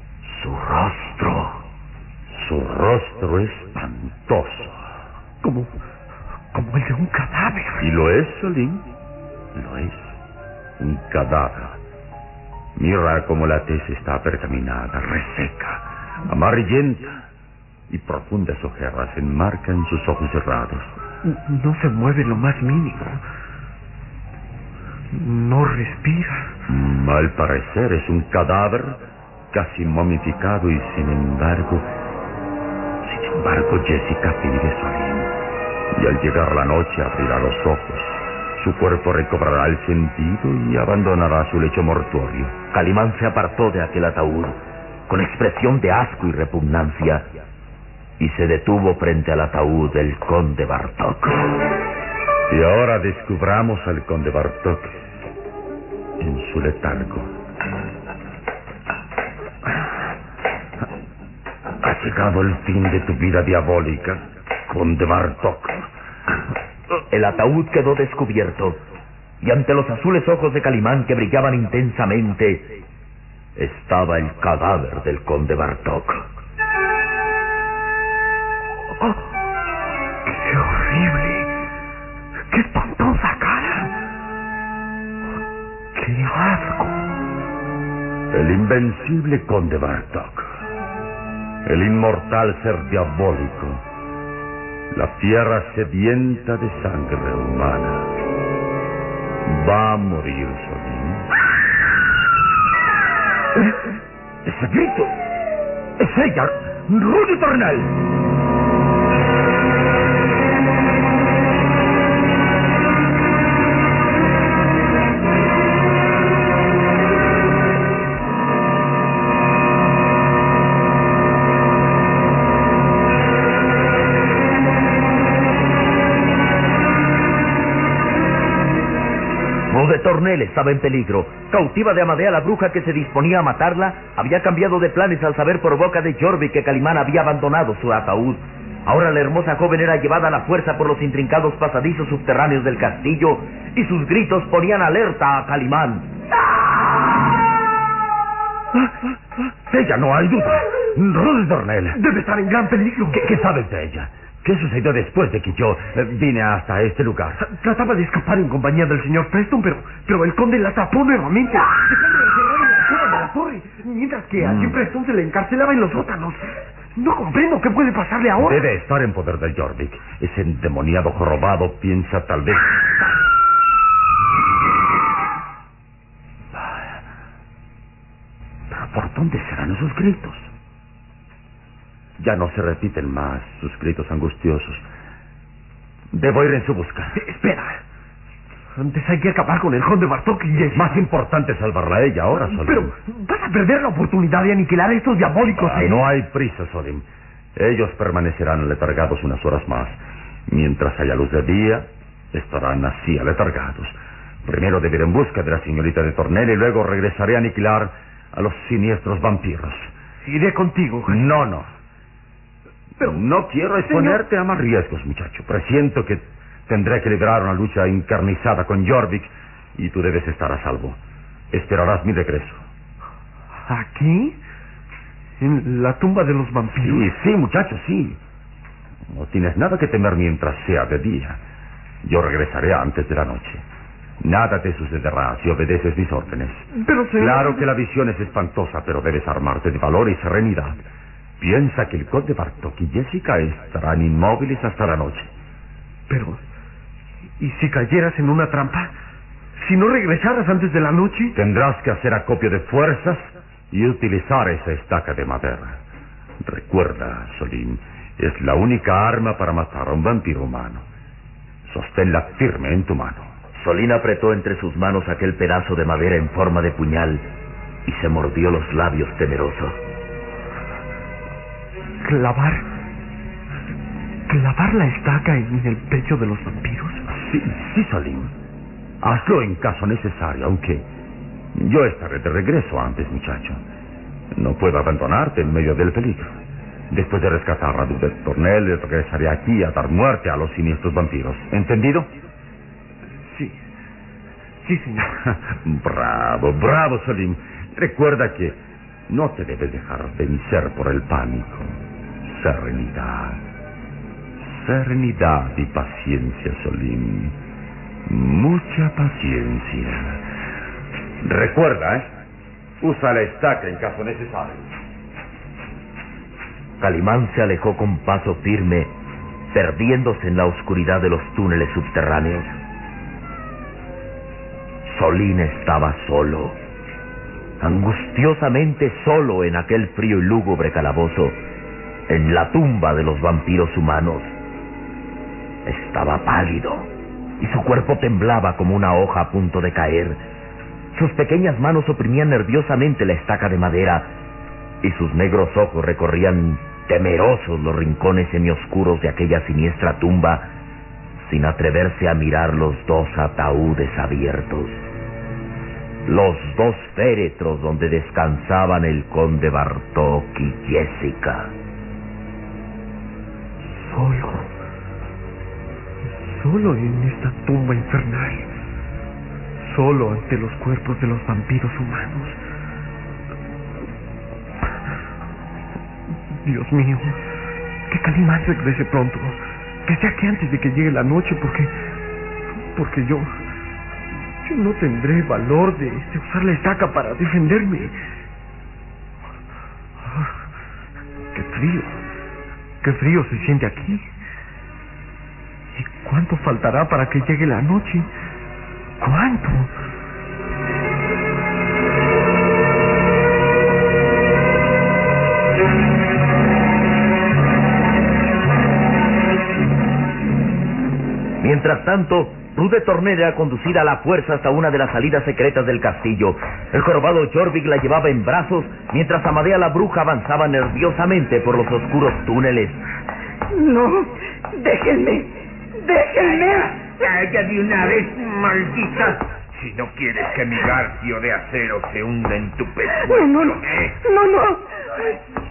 su rostro, su rostro espantoso. Como, como el de un cadáver. ¿Y lo es, Solín? Lo es. Un cadáver. Mira cómo la tez está pergaminada, reseca, amarillenta y profundas ojeras enmarcan sus ojos cerrados. No se mueve lo más mínimo. No respira. Al parecer es un cadáver casi momificado y sin embargo, sin embargo Jessica pide Solín. Y al llegar la noche abrirá los ojos. Su cuerpo recobrará el sentido y abandonará su lecho mortuorio. Calimán se apartó de aquel ataúd con expresión de asco y repugnancia y se detuvo frente al ataúd del conde Bartok. Y ahora descubramos al conde Bartok en su letargo. Ha llegado el fin de tu vida diabólica, conde Bartok. El ataúd quedó descubierto y ante los azules ojos de Calimán que brillaban intensamente estaba el cadáver del conde Bartok. El invencible conde Bartok. El inmortal ser diabólico. La tierra sedienta de sangre humana. Va a morir, Solín. ¡Ese grito! ¡Es ella! ¡Rudy Tornel! Estaba en peligro. Cautiva de Amadea, la bruja que se disponía a matarla, había cambiado de planes al saber por boca de Jorvik que Calimán había abandonado su ataúd. Ahora la hermosa joven era llevada a la fuerza por los intrincados pasadizos subterráneos del castillo y sus gritos ponían alerta a Calimán. Ella no hay duda. Dornell. Debe estar en gran peligro. ¿Qué, qué sabes de ella? ¿Qué sucedió después de que yo eh, vine hasta este lugar? Trataba de escapar en compañía del señor Preston, pero, pero el conde la atrapó nuevamente, dejándola encerrada en la cueva de la torre, mientras que al Mm. señor Preston se le encarcelaba en los sótanos. No comprendo qué puede pasarle ahora. Debe estar en poder de Jorvik. Ese endemoniado jorobado piensa tal vez... Pero ¿por dónde serán esos gritos? Ya no se repiten más sus gritos angustiosos. Debo ir en su busca. Eh, Espera. Antes hay que acabar con el conde Bartok y Jesse. Más importante salvarla a ella ahora, Solim. Pero vas a perder la oportunidad de aniquilar a estos diabólicos. Ah, ¿eh? no hay prisa, Solim. Ellos permanecerán letargados unas horas más. Mientras haya luz de día, estarán así aletargados. Primero deberé en busca de la señorita de Tornel y luego regresaré a aniquilar a los siniestros vampiros. Iré contigo. No, no. Pero no quiero exponerte a más riesgos, muchacho. Presiento que tendré que librar una lucha encarnizada con Jorvik y tú debes estar a salvo. Esperarás mi regreso. ¿Aquí? ¿En la tumba de los vampiros? Sí, sí, muchacho, sí. No tienes nada que temer mientras sea de día. Yo regresaré antes de la noche. Nada te sucederá si obedeces mis órdenes. Pero, señor... Claro que la visión es espantosa, pero debes armarte de valor y serenidad. Piensa que el conde Bartok y Jessica estarán inmóviles hasta la noche. Pero, ¿y si cayeras en una trampa? Si no regresaras antes de la noche... Tendrás que hacer acopio de fuerzas y utilizar esa estaca de madera. Recuerda, Solín, es la única arma para matar a un vampiro humano. Sosténla firme en tu mano. Solín apretó entre sus manos aquel pedazo de madera en forma de puñal y se mordió los labios temeroso. ¿Clavar? ¿Clavar la estaca en el pecho de los vampiros? Sí, sí, Solín. Hazlo en caso necesario, aunque yo estaré de regreso antes, muchacho. No puedo abandonarte en medio del peligro. Después de rescatar a Dubert Tornel, regresaré aquí a dar muerte a los siniestros vampiros. ¿Entendido? Sí. Sí, señor. bravo, bravo, Solim. Recuerda que no te debes dejar vencer por el pánico. Serenidad. Serenidad y paciencia, Solim. Mucha paciencia. Recuerda, ¿eh? Usa la estaca en caso necesario. Calimán se alejó con paso firme, perdiéndose en la oscuridad de los túneles subterráneos. Solín estaba solo, angustiosamente solo en aquel frío y lúgubre calabozo, en la tumba de los vampiros humanos. Estaba pálido y su cuerpo temblaba como una hoja a punto de caer. Sus pequeñas manos oprimían nerviosamente la estaca de madera y sus negros ojos recorrían temerosos los rincones semioscuros de aquella siniestra tumba sin atreverse a mirar los dos ataúdes abiertos. Los dos féretros donde descansaban el conde Bartok y Jessica. Solo. Solo en esta tumba infernal. Solo ante los cuerpos de los vampiros humanos. Dios mío, que Calimán regrese pronto. Que sea que antes de que llegue la noche, porque. Porque yo. Yo no tendré valor de, usar la estaca para defenderme. Ah, qué frío. Qué frío se siente aquí. ¿Y cuánto faltará para que llegue la noche? ¿Cuánto? Mientras tanto, Rude Tornel era conducida a la fuerza hasta una de las salidas secretas del castillo. El jorobado Jorvik la llevaba en brazos, mientras Amadea la bruja avanzaba nerviosamente por los oscuros túneles. No, déjenme, déjenme. Calla de una vez, maldita. Si no quieres que mi garfio de acero se hunda en tu pecho. No, no, no, ¿eh? no, no.